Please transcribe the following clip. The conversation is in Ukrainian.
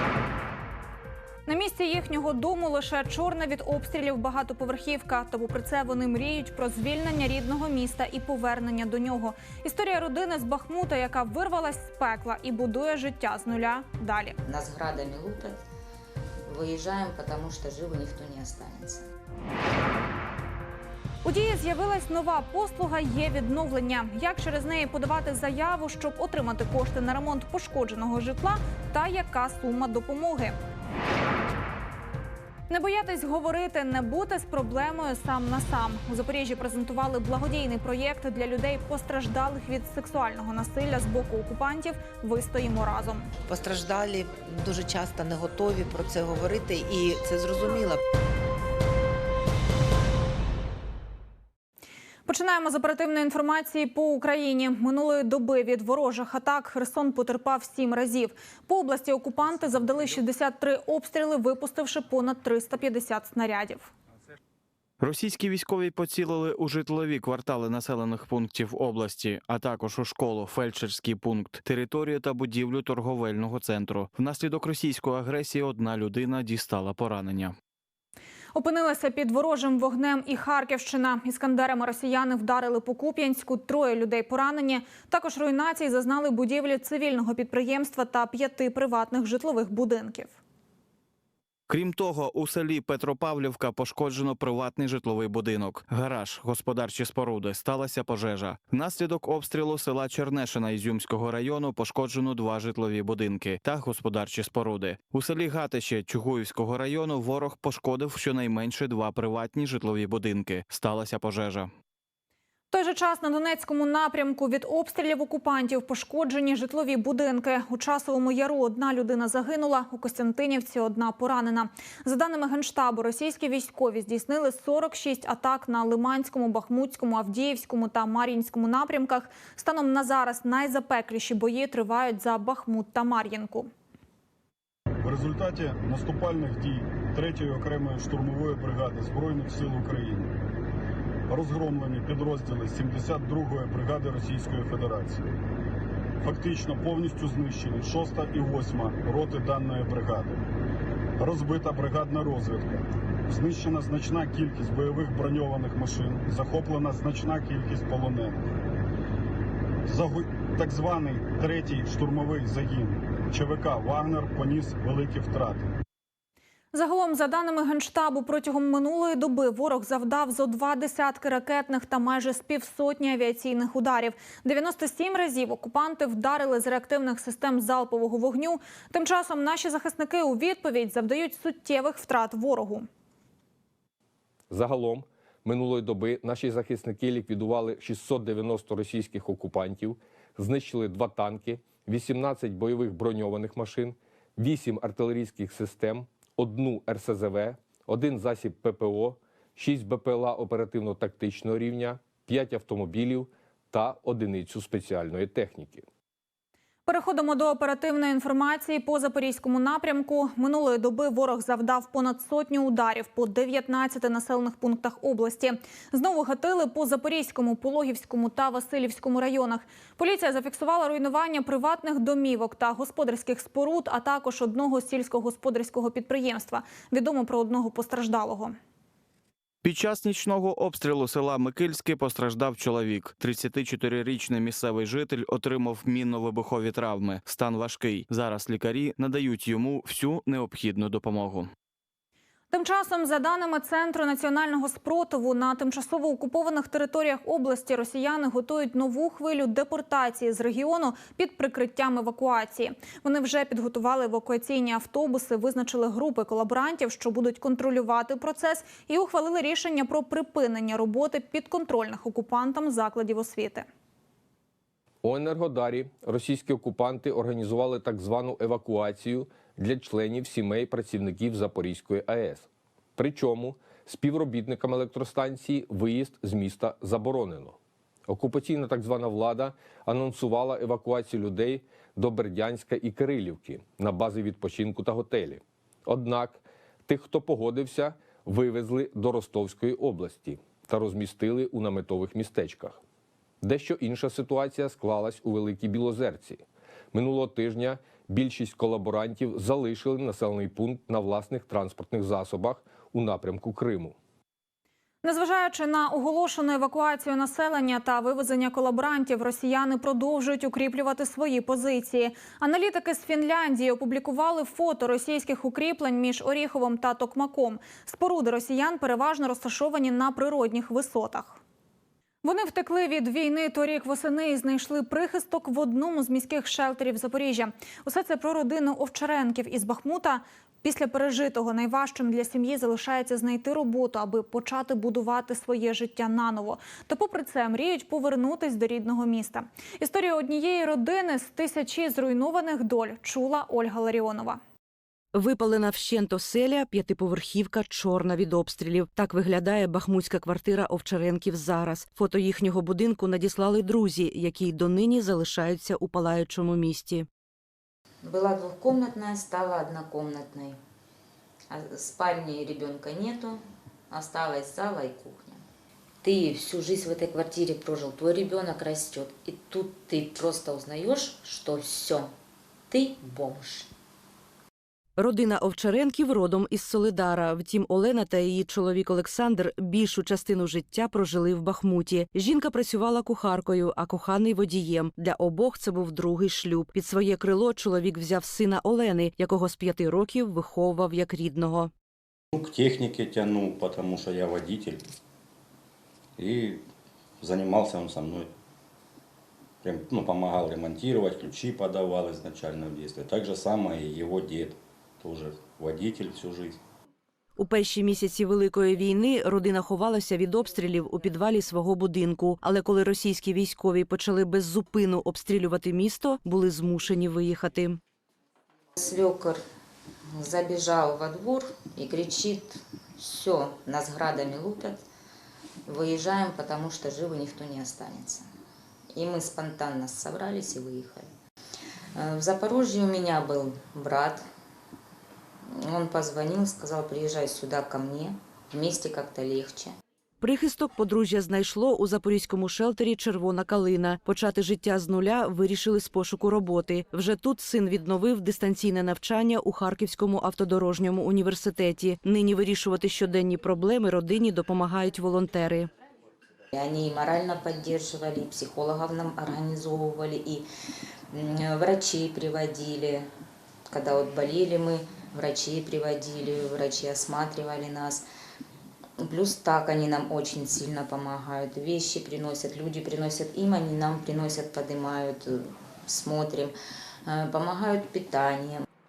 На місці їхнього дому лише чорна від обстрілів багатоповерхівка. Та попри це вони мріють про звільнення рідного міста і повернення до нього. Історія родини з Бахмута, яка вирвалась з пекла і будує життя з нуля. Далі. Нас градами лупят. Выезжаем, потому что живо никто не останется. У дії з'явилась нова послуга є відновлення. Як через неї подавати заяву, щоб отримати кошти на ремонт пошкодженого житла, та яка сума допомоги. Не боятись говорити, не бути з проблемою сам на сам. У Запоріжжі презентували благодійний проєкт для людей, постраждалих від сексуального насилля з боку окупантів. Вистоїмо разом. Постраждалі дуже часто не готові про це говорити, і це зрозуміло. Починаємо з оперативної інформації по Україні. Минулої доби від ворожих атак Херсон потерпав сім разів. По області окупанти завдали 63 обстріли, випустивши понад 350 снарядів. Російські військові поцілили у житлові квартали населених пунктів області, а також у школу, фельдшерський пункт, територію та будівлю торговельного центру. Внаслідок російської агресії одна людина дістала поранення. Опинилася під ворожим вогнем і Харківщина. Іскандерами росіяни вдарили по Куп'янську. Троє людей поранені. Також руйнації зазнали будівлі цивільного підприємства та п'яти приватних житлових будинків. Крім того, у селі Петропавлівка пошкоджено приватний житловий будинок, гараж, господарчі споруди. Сталася пожежа. Внаслідок обстрілу села Чернешина Ізюмського району пошкоджено два житлові будинки та господарчі споруди. У селі Гатище Чугуївського району ворог пошкодив щонайменше два приватні житлові будинки. Сталася пожежа. Той же час на Донецькому напрямку від обстрілів окупантів пошкоджені житлові будинки. У часовому яру одна людина загинула, у Костянтинівці одна поранена. За даними генштабу, російські військові здійснили 46 атак на Лиманському, Бахмутському, Авдіївському та Мар'їнському напрямках. Станом на зараз найзапекліші бої тривають за Бахмут та Мар'їнку. В результаті наступальних дій 3-ї окремої штурмової бригади Збройних сил України розгромлені підрозділи 72-ї бригади Російської Федерації. Фактично повністю знищені 6 і 8 роти даної бригади. Розбита бригадна розвідка. Знищена значна кількість бойових броньованих машин, захоплена значна кількість полонених. Загу- Так званий третій штурмовий загін ЧВК Вагнер поніс великі втрати. Загалом, за даними генштабу, протягом минулої доби ворог завдав зо два десятки ракетних та майже з півсотні авіаційних ударів. 97 разів окупанти вдарили з реактивних систем залпового вогню. Тим часом наші захисники у відповідь завдають суттєвих втрат ворогу. Загалом минулої доби наші захисники ліквідували 690 російських окупантів, знищили два танки, 18 бойових броньованих машин, 8 артилерійських систем, одну РСЗВ, один засіб ППО, 6 БПЛА оперативно-тактичного рівня, 5 автомобілів та одиницю спеціальної техніки. Переходимо до оперативної інформації по запорізькому напрямку. Минулої доби ворог завдав понад сотню ударів по 19 населених пунктах області. Знову гатили по Запорізькому, Пологівському та Васильівському районах. Поліція зафіксувала руйнування приватних домівок та господарських споруд, а також одного сільськогосподарського підприємства. Відомо про одного постраждалого. Під час нічного обстрілу села Микильське постраждав чоловік. 34-річний місцевий житель отримав мінно-вибухові травми. Стан важкий. Зараз лікарі надають йому всю необхідну допомогу. Тим часом, за даними Центру національного спротиву, на тимчасово окупованих територіях області росіяни готують нову хвилю депортації з регіону під прикриттям евакуації. Вони вже підготували евакуаційні автобуси, визначили групи колаборантів, що будуть контролювати процес, і ухвалили рішення про припинення роботи підконтрольних окупантам закладів освіти. У Енергодарі російські окупанти організували так звану евакуацію для членів сімей працівників Запорізької АЕС. Причому співробітникам електростанції виїзд з міста заборонено. Окупаційна так звана влада анонсувала евакуацію людей до Бердянська і Кирилівки на бази відпочинку та готелі. Однак тих, хто погодився, вивезли до Ростовської області та розмістили у наметових містечках. Дещо інша ситуація склалась у Великій Білозерці. Минулого тижня більшість колаборантів залишили населений пункт на власних транспортних засобах у напрямку Криму. Незважаючи на оголошену евакуацію населення та вивезення колаборантів, росіяни продовжують укріплювати свої позиції. Аналітики з Фінляндії опублікували фото російських укріплень між Оріховом та Токмаком. Споруди росіян переважно розташовані на природних висотах. Вони втекли від війни торік восени і знайшли прихисток в одному з міських шелтерів Запоріжжя. Усе це про родину Овчаренків із Бахмута. Після пережитого найважчим для сім'ї залишається знайти роботу, аби почати будувати своє життя наново. Та, попри це, мріють повернутись до рідного міста. Історію однієї родини з тисячі зруйнованих доль чула Ольга Ларіонова. Випалена вщент оселя, п'ятиповерхівка, чорна від обстрілів. Так виглядає бахмутська квартира овчаренків зараз. Фото їхнього будинку надіслали друзі, які донині залишаються у палаючому місті. Була двохкомнатна, стала однокомнатною. Спальні ребенка нету, осталась сала і кухня. Ти всю жизнь в цій квартирі прожив, твой ребенок растет, І тут ти просто узнаєш, що все, ты бомж. Родина Овчаренків родом із Солидара. Втім, Олена та її чоловік Олександр більшу частину життя прожили в Бахмуті. Жінка працювала кухаркою, а коханий водієм. Для обох це був другий шлюб. Під своє крило чоловік взяв сина Олени, якого з п'яти років виховував як рідного. К технике тяну, потому что я водитель. И занимался он со мной. Прям, ну, помогал ремонтировать, ключи подавал изначально в детстве. Так же самое и его дед. Тоже водитель всю жизнь. У перші місяці великої війни родина ховалася від обстрілів у підвалі свого будинку. Але коли російські військові почали без зупину обстрілювати місто, були змушені виїхати. Свекор забіжав во двор і кричить: все, нас градами лупять, виїжджаємо, тому що живо ніхто не залишиться. І ми спонтанно зібралися і виїхали. Е, в Запорожье у мене був брат, он позвонил, сказал, приезжай сюда ко мне, вместе как-то легче. Прихисток подружжя знайшло у запорізькому шелтері Червона калина. Почати життя з нуля вирішили з пошуку роботи. Вже тут син відновив дистанційне навчання у Харківському автодорожньому університеті. Нині вирішувати щоденні проблеми родині допомагають волонтери. Они и морально поддерживали, и психологов нам организовывали, и м, врачей приводили. Когда вот болели мы, врачей приводили, врачи осматривали нас. Плюс так они нам очень сильно помогают. Вещи приносят, люди приносят им, они нам приносят, поднимают, э, смотрим. Э, Помогают питанием.